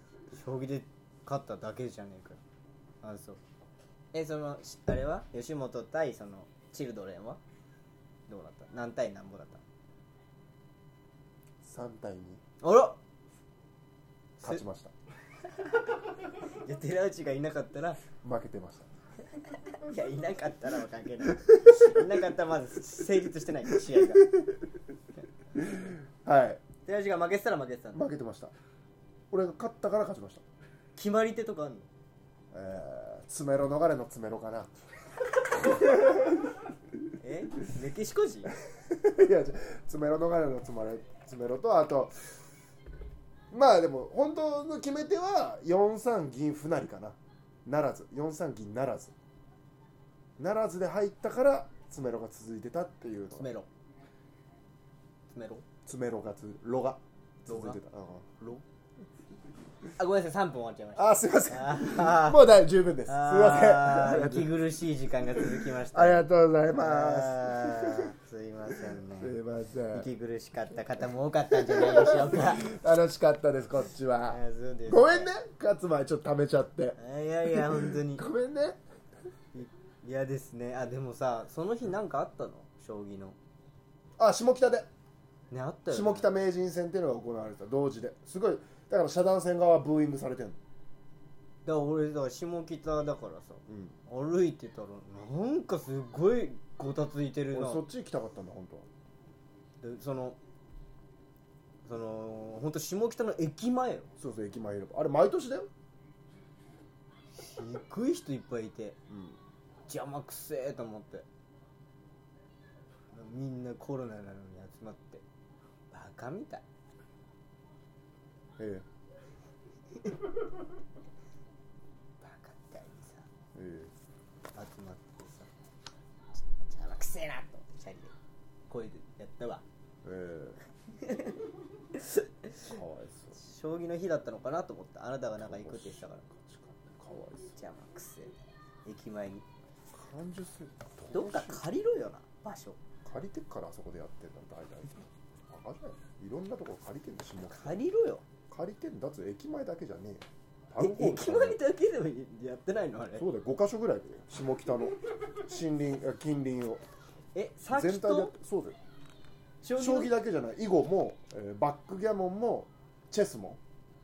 将棋で勝っただけじゃねえかよあそうえそのしあれは吉本対そのチルドレンはどうだった何対何ぼだっ3対2たあら勝ちましたいや寺内がいなかったら負けてましたいやいなかったらは関係ないいなかったらまず成立してない試合がはい寺内が負けてたら負けてたんだ負けてました俺が勝ったから勝ちました決まり手とかあんのえー、詰めろ逃れの詰めろかなえメキシコ人 いやじゃ詰めろ逃れの詰めろ詰めろとあとまあでも本当の決め手は4三銀不成かなならず4三銀ならずならずで入ったから詰めろが続いてたっていうのが詰めろ詰めろ詰めろがつろがろ続がいてた、うんろあごめんなさい3分終わっちゃいましたあーすいませんあーもう大十分ですすいませんあありーがとう息苦しい時間が続きました。ありがとうございますます。すいませんすいね。ません息苦しかった方も多かったんじゃないでしょう か。楽しかったですこっちあはーそうですかごめんね勝つ前ちょっと溜めちゃっていやいや、本当にご。めんねいやですね。あ、でもさ、その日なんかあったの将棋の。あ下北でね、あったよ、ね。下北名人戦っていうのが行われた同時ですごいだから遮断線側はブーイングされてんの、だから俺、だから下北だからさ、うん、歩いてたら、なんかすごいごたついてる俺な。そっち行きたかったんだ本当はでその、その、本当下北の駅前よ。そうそう駅前いればあれ毎年だよ、すっごい人いっぱいいて。うん、邪魔くせえと思ってみんなコロナなのに集まってバカみたいえバカみたいにさええ集まってさ邪魔くせえなと思ってチャリで声でやったわええ えかわいそう将棋の日だったのかなと思ってあなたがなんか行くって言ってたからかわい邪魔くせえ駅前にそう感受性どっか借りろよな場所借りてっからあそこでやってんだ大体バカじゃないいろんなとこ借りてんだ下北借りろよ借りてんだっつう駅前だけじゃねえよタウンえホール駅前だけでもやってないのあれそうだよ5か所ぐらいで下北の森林あ近隣をえさっき全体でやっとてそうだよ将将棋棋のだけじゃない囲碁も、えーバックギャモンもチェスも